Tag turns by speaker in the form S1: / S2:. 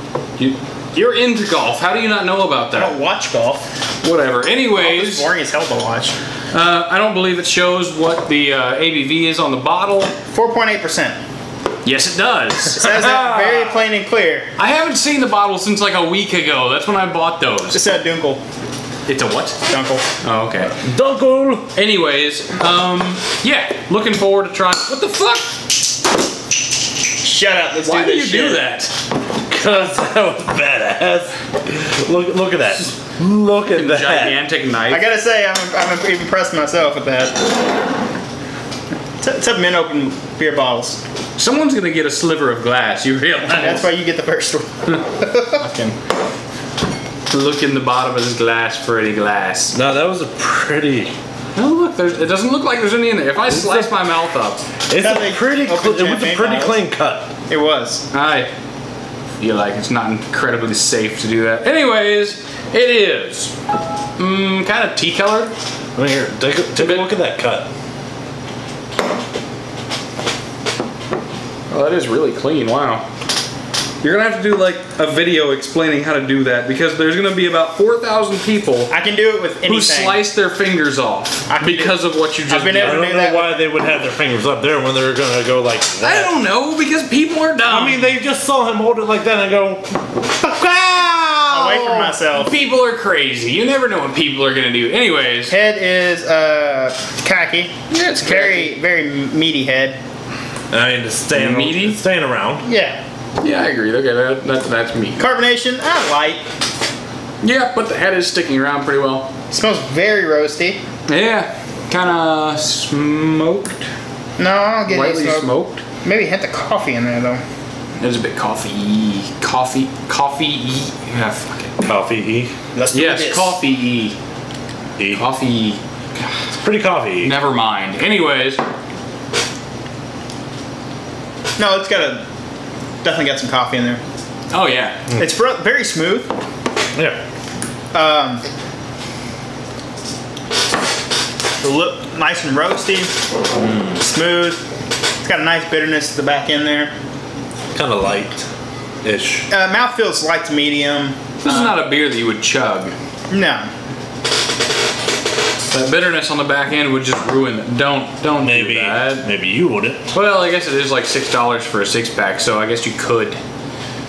S1: You, you're into golf. How do you not know about that?
S2: I don't watch golf.
S1: Whatever.
S2: It's
S1: Anyways,
S2: boring as hell to watch.
S1: uh, I don't believe it shows what the uh, ABV is on the bottle.
S2: 4.8%.
S1: Yes, it does.
S2: Says it very plain and clear.
S1: I haven't seen the bottle since like a week ago. That's when I bought
S2: It
S1: those.
S2: said Dunkel.
S1: It's a what?
S2: Dunkel.
S1: Oh, okay.
S3: Dunkel!
S1: Anyways, um, yeah, looking forward to trying. What the fuck?
S2: Shut up. Let's
S1: Why
S2: do
S1: do
S2: this
S1: you do that?
S3: Because that was badass. Look, look at that. Look at that.
S1: Gigantic knife.
S2: I gotta say, I'm, I'm impressed myself with that. It's up men open beer bottles.
S1: Someone's gonna get a sliver of glass. You realize?
S2: That's why you get the first one.
S1: Fucking look in the bottom of this glass for any glass.
S3: No, that was a pretty.
S1: Oh look, there's, it doesn't look like there's any in there. If I slice my mouth up,
S3: It's a pretty. Cl- it was a pretty
S2: bottles.
S3: clean cut.
S2: It was.
S1: I feel like it's not incredibly safe to do that. Anyways, it is mm, kind of tea colored.
S3: I mean, here, take a, take a look at that cut.
S1: Oh, that is really clean. Wow. You're gonna have to do like a video explaining how to do that because there's gonna be about 4,000 people
S2: I can do it with anything.
S1: who slice their fingers off
S2: I can do-
S1: because of what you just
S2: I've been
S1: did.
S3: I don't
S2: do
S3: know
S2: that.
S3: why they would have their fingers up there when they're gonna go like
S1: I don't know because people are dumb.
S3: I mean, they just saw him hold it like that and go.
S2: Away from myself.
S1: people are crazy. You never know what people are gonna do. Anyways,
S2: Head is uh, khaki.
S1: yeah, it's
S2: Very, very meaty head.
S3: I mean, it's staying,
S1: Meaty?
S3: it's staying around.
S2: Yeah.
S1: Yeah, I agree. Okay, that, that, that's me.
S2: Carbonation, I like.
S1: Yeah, but the head is sticking around pretty well.
S2: Smells very roasty.
S1: Yeah, kind of smoked,
S2: No, I don't get any
S1: lightly
S2: smoke.
S1: smoked.
S2: Maybe hint of coffee in there though.
S1: There's a bit coffee, coffee, coffee. Yeah, fuck it.
S3: Coffee E.
S2: Let's do
S1: Yes,
S2: this.
S1: coffee.
S3: E.
S1: Coffee.
S3: It's pretty coffee.
S1: Never mind. Anyways,
S2: No, it's got a definitely got some coffee in there.
S1: oh yeah,
S2: It's very smooth.
S3: Yeah.
S2: Um, the lip nice and roasty, smooth. It's got a nice bitterness at the back end there.
S3: Kind of light-ish.
S2: Uh, mouth feels light to medium.
S1: this is not a beer that you would chug.
S2: No,
S1: That bitterness on the back end would just ruin it. Don't don't
S3: Maybe,
S1: do that.
S3: maybe you wouldn't.
S1: Well, I guess it is like six dollars for a six pack, so I guess you could.